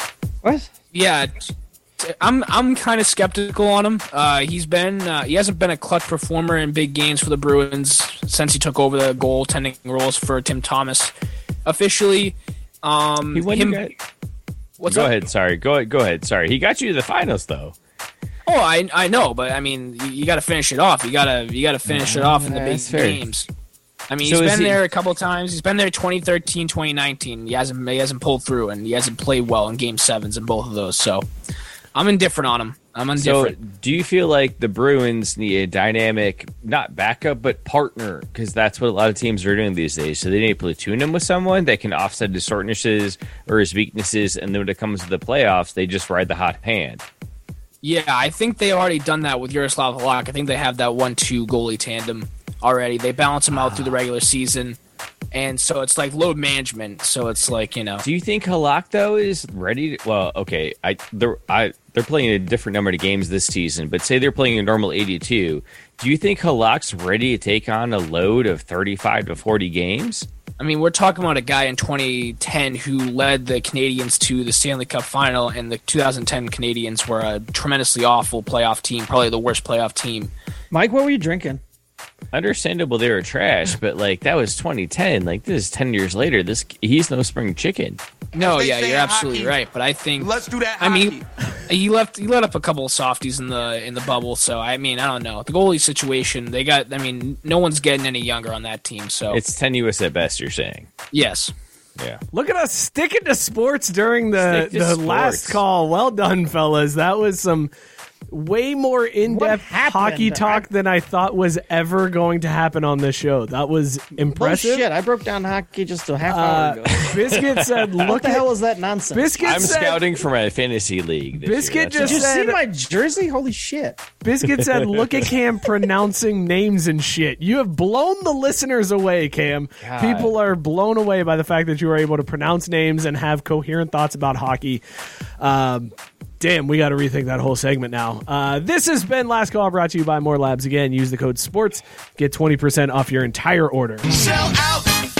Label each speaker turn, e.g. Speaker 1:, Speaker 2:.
Speaker 1: What?
Speaker 2: yeah, t- t- I'm I'm kind of skeptical on him. Uh, he's been uh, he hasn't been a clutch performer in big games for the Bruins since he took over the goaltending roles for Tim Thomas officially. Um,
Speaker 3: He won
Speaker 2: him-
Speaker 3: you guys-
Speaker 2: what's
Speaker 3: Go
Speaker 2: up?
Speaker 3: ahead. Sorry. Go go ahead. Sorry. He got you to the finals though.
Speaker 2: Oh, I I know, but I mean, you, you got to finish it off. You gotta you gotta finish it off in the big
Speaker 3: that's fair.
Speaker 2: games. I mean,
Speaker 3: So
Speaker 2: he's
Speaker 3: is
Speaker 2: been
Speaker 3: he-
Speaker 2: there a couple times. He's been there 2013, 2019. He hasn't he hasn't pulled through, and he hasn't played well in Game Sevens in both of those. So, I'm indifferent on him. I'm
Speaker 3: So,
Speaker 2: indifferent.
Speaker 3: do you feel like the Bruins need a dynamic, not backup, but partner? Because that's what a lot of teams are doing these days. So, they need to platoon him with someone that can offset his shortnesses or his weaknesses. And then when it comes to the playoffs, they just ride the hot hand.
Speaker 2: yeah, I think they already done that with Yaroslav Halak. I think they have that one-two goalie tandem already. They balance him out
Speaker 3: Ah.
Speaker 2: through the regular season, and so it's like load management. So it's like you know,
Speaker 3: Do you think Halak, though, is ready? To, well, okay. I they're, I they're playing a different number of games this season, but say they're playing a normal 82. Do you think Halak's ready to take on a load of 35 to 40 games?
Speaker 2: I mean, we're talking about a guy in 2010 who led the Canadians to the Stanley Cup final, and the 2010 Canadians were a tremendously awful playoff team, probably the worst playoff team.
Speaker 1: Mike, what were you drinking?
Speaker 3: understandable they were trash, but like that was 2010. Like this is 10 years later. This he's no spring chicken.
Speaker 2: No,
Speaker 4: They
Speaker 2: yeah,
Speaker 4: say
Speaker 2: you're
Speaker 4: in
Speaker 2: absolutely
Speaker 4: hockey,
Speaker 2: right, but I think
Speaker 4: Let's do that.
Speaker 2: I mean,
Speaker 4: hockey.
Speaker 2: he left. He let up a couple of softies in the in the bubble. So I mean, I don't know the goalie situation. They got. I mean, no one's getting any younger on that team. So
Speaker 3: It's tenuous at best. You're saying,
Speaker 2: yes,
Speaker 3: yeah.
Speaker 5: Look at us sticking to sports during the
Speaker 3: Stick to
Speaker 5: the
Speaker 3: sports.
Speaker 5: last call. Well done, fellas. That was some way more in depth
Speaker 1: happened?
Speaker 5: hockey talk
Speaker 1: I-
Speaker 5: than I thought was ever going to happen on this show. That was impressive. Uh,
Speaker 1: Bullshit. I broke down hockey just a half hour ago.
Speaker 5: Biscuit said,
Speaker 1: What
Speaker 5: "Look
Speaker 1: the hell
Speaker 5: at
Speaker 1: is that nonsense?
Speaker 5: Biscuit
Speaker 3: I'm
Speaker 5: said,
Speaker 3: scouting for my fantasy league. This
Speaker 5: Biscuit
Speaker 3: year. That's
Speaker 5: just
Speaker 1: Did you
Speaker 5: said-
Speaker 1: see my jersey? Holy shit.
Speaker 5: Biscuit said, look at Cam pronouncing names and shit. You have blown the listeners away, Cam.
Speaker 3: God.
Speaker 5: People are blown away by the fact that you were able to pronounce names and have coherent thoughts about hockey. Um, damn, we got to rethink that whole segment now. Uh, this has been Last Call brought to you by More Labs. Again, use the code SPORTS. Get 20% off your entire order.
Speaker 4: Sell out.